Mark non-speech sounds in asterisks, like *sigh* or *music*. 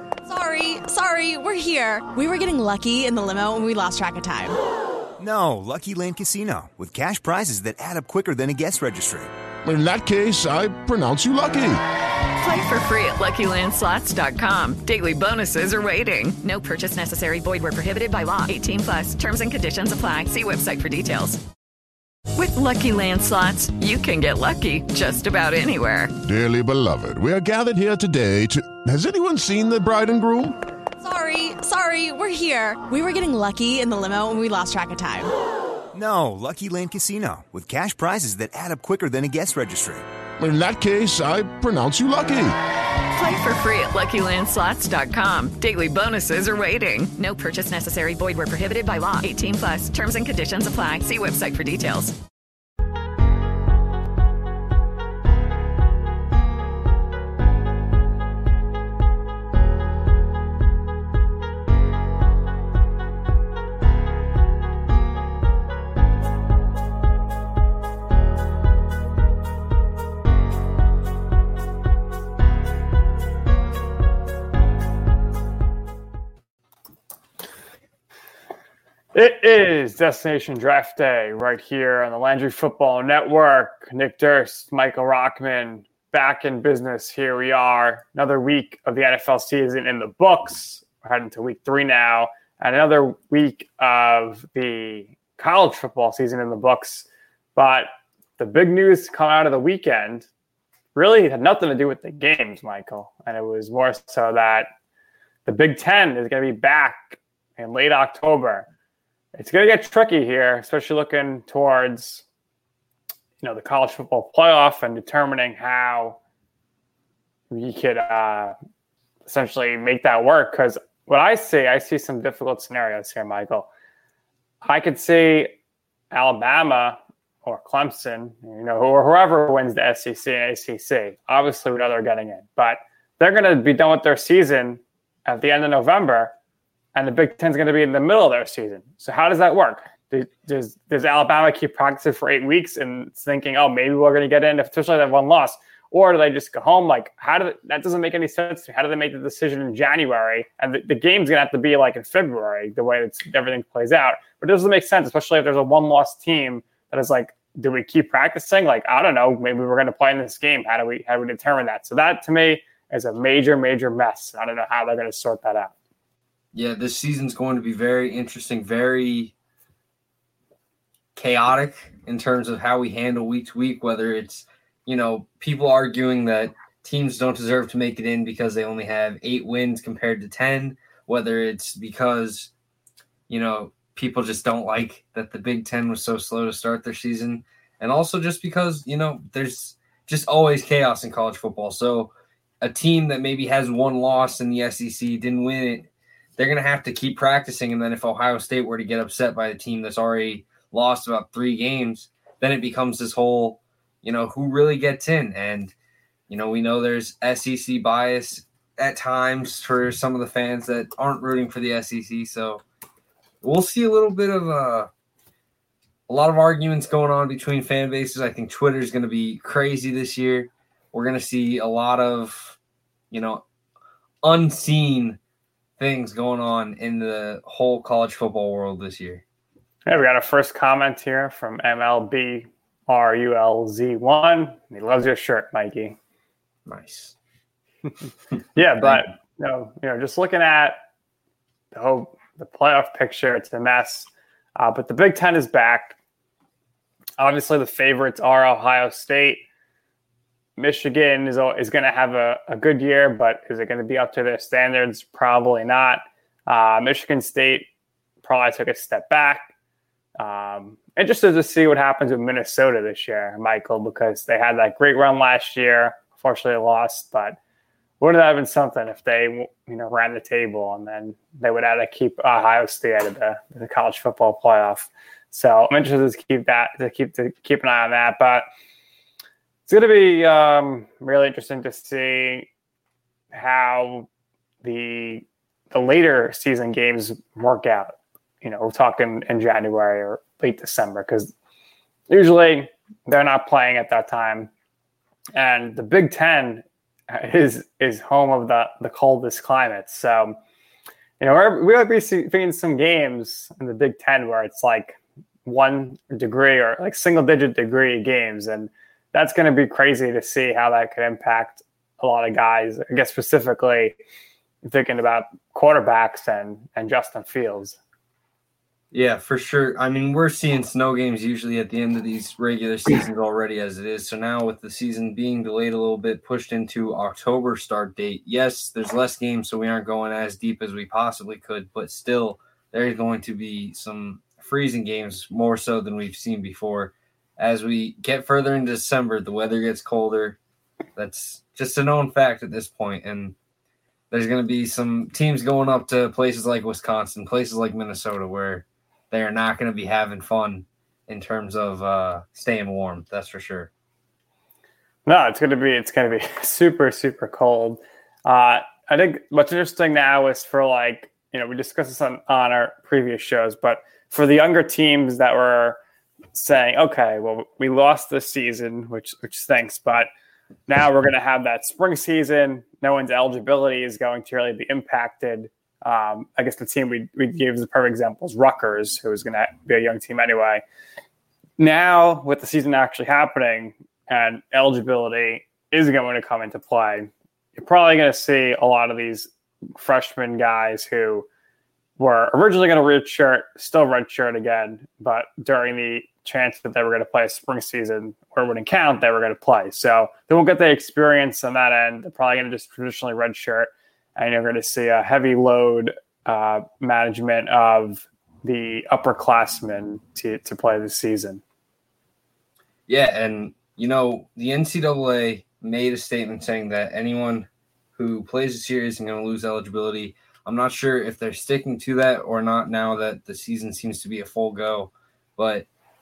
Sorry, sorry, we're here. We were getting lucky in the limo and we lost track of time. *gasps* No, Lucky Land Casino, with cash prizes that add up quicker than a guest registry. In that case, I pronounce you lucky. Play for free at LuckyLandSlots.com. Daily bonuses are waiting. No purchase necessary. Void where prohibited by law. 18 plus. Terms and conditions apply. See website for details. With Lucky Land slots, you can get lucky just about anywhere. Dearly beloved, we are gathered here today to. Has anyone seen the bride and groom? Sorry, sorry, we're here. We were getting lucky in the limo and we lost track of time. No, Lucky Land Casino, with cash prizes that add up quicker than a guest registry. In that case, I pronounce you lucky. Play for free at LuckyLandSlots.com. Daily bonuses are waiting. No purchase necessary. Void where prohibited by law. 18 plus. Terms and conditions apply. See website for details. It is Destination Draft Day right here on the Landry Football Network. Nick Durst, Michael Rockman, back in business. Here we are. Another week of the NFL season in the books. We're heading to week three now, and another week of the college football season in the books. But the big news come out of the weekend really had nothing to do with the games, Michael. And it was more so that the Big Ten is going to be back in late October it's going to get tricky here, especially looking towards you know the college football playoff and determining how we could uh, essentially make that work. Because what I see, I see some difficult scenarios here, Michael. I could see Alabama or Clemson, you know, or whoever wins the SEC and ACC. Obviously, we know they're getting in, but they're going to be done with their season at the end of November and the Big Ten's going to be in the middle of their season. So how does that work? Does does Alabama keep practicing for eight weeks and thinking, oh, maybe we're going to get in, if especially that one loss, or do they just go home? Like, how do they, that doesn't make any sense? How do they make the decision in January and the, the game's going to have to be like in February, the way it's, everything plays out? But it doesn't make sense, especially if there's a one loss team that is like, do we keep practicing? Like, I don't know, maybe we're going to play in this game. How do we how do we determine that? So that to me is a major major mess. I don't know how they're going to sort that out yeah, this season's going to be very interesting, very chaotic in terms of how we handle week to week, whether it's, you know, people arguing that teams don't deserve to make it in because they only have eight wins compared to 10, whether it's because, you know, people just don't like that the Big Ten was so slow to start their season. And also just because, you know, there's just always chaos in college football. So a team that maybe has one loss in the SEC didn't win it they're going to have to keep practicing. And then if Ohio State were to get upset by a team that's already lost about three games, then it becomes this whole, you know, who really gets in. And, you know, we know there's SEC bias at times for some of the fans that aren't rooting for the SEC. So we'll see a little bit of a, a lot of arguments going on between fan bases. I think Twitter is going to be crazy this year. We're going to see a lot of, you know, unseen things going on in the whole college football world this year. Yeah, we got a first comment here from MLB RULZ1. He loves your shirt, Mikey. Nice. *laughs* yeah, but you know, you know, just looking at the whole the playoff picture, it's a mess. Uh, but the Big Ten is back. Obviously, the favorites are Ohio State. Michigan is is going to have a, a good year, but is it going to be up to their standards? Probably not. Uh, Michigan State probably took a step back. Um, interested to see what happens with Minnesota this year, Michael, because they had that great run last year. Unfortunately, lost, but wouldn't that have been something if they, you know, ran the table and then they would have to keep Ohio State out of the, the college football playoff. So I'm interested to keep that to keep to keep an eye on that, but it's going to be um, really interesting to see how the the later season games work out. You know, we're talking in January or late December because usually they're not playing at that time. And the Big Ten *laughs* is is home of the the coldest climate. So, you know, we're, we'll be seeing some games in the Big Ten where it's like one degree or like single digit degree games, and that's going to be crazy to see how that could impact a lot of guys. I guess specifically thinking about quarterbacks and and Justin Fields. Yeah, for sure. I mean, we're seeing snow games usually at the end of these regular seasons already as it is. So now with the season being delayed a little bit, pushed into October start date. Yes, there's less games, so we aren't going as deep as we possibly could, but still there's going to be some freezing games more so than we've seen before. As we get further into December, the weather gets colder. That's just a known fact at this point. And there's going to be some teams going up to places like Wisconsin, places like Minnesota, where they are not going to be having fun in terms of uh, staying warm. That's for sure. No, it's going to be it's going to be *laughs* super super cold. Uh, I think what's interesting now is for like you know we discussed this on on our previous shows, but for the younger teams that were saying, okay, well we lost this season, which which stinks, but now we're going to have that spring season. No one's eligibility is going to really be impacted um, I guess the team we, we gave as a perfect example is Rutgers, who is going to be a young team anyway. Now, with the season actually happening and eligibility is going to come into play, you're probably going to see a lot of these freshman guys who were originally going to redshirt, still redshirt again, but during the chance that they were going to play a spring season or it wouldn't count, they were going to play. So they won't get the experience on that end. They're probably going to just traditionally redshirt and you're going to see a heavy load uh, management of the upperclassmen to, to play this season. Yeah, and you know the NCAA made a statement saying that anyone who plays a series is going to lose eligibility. I'm not sure if they're sticking to that or not now that the season seems to be a full go, but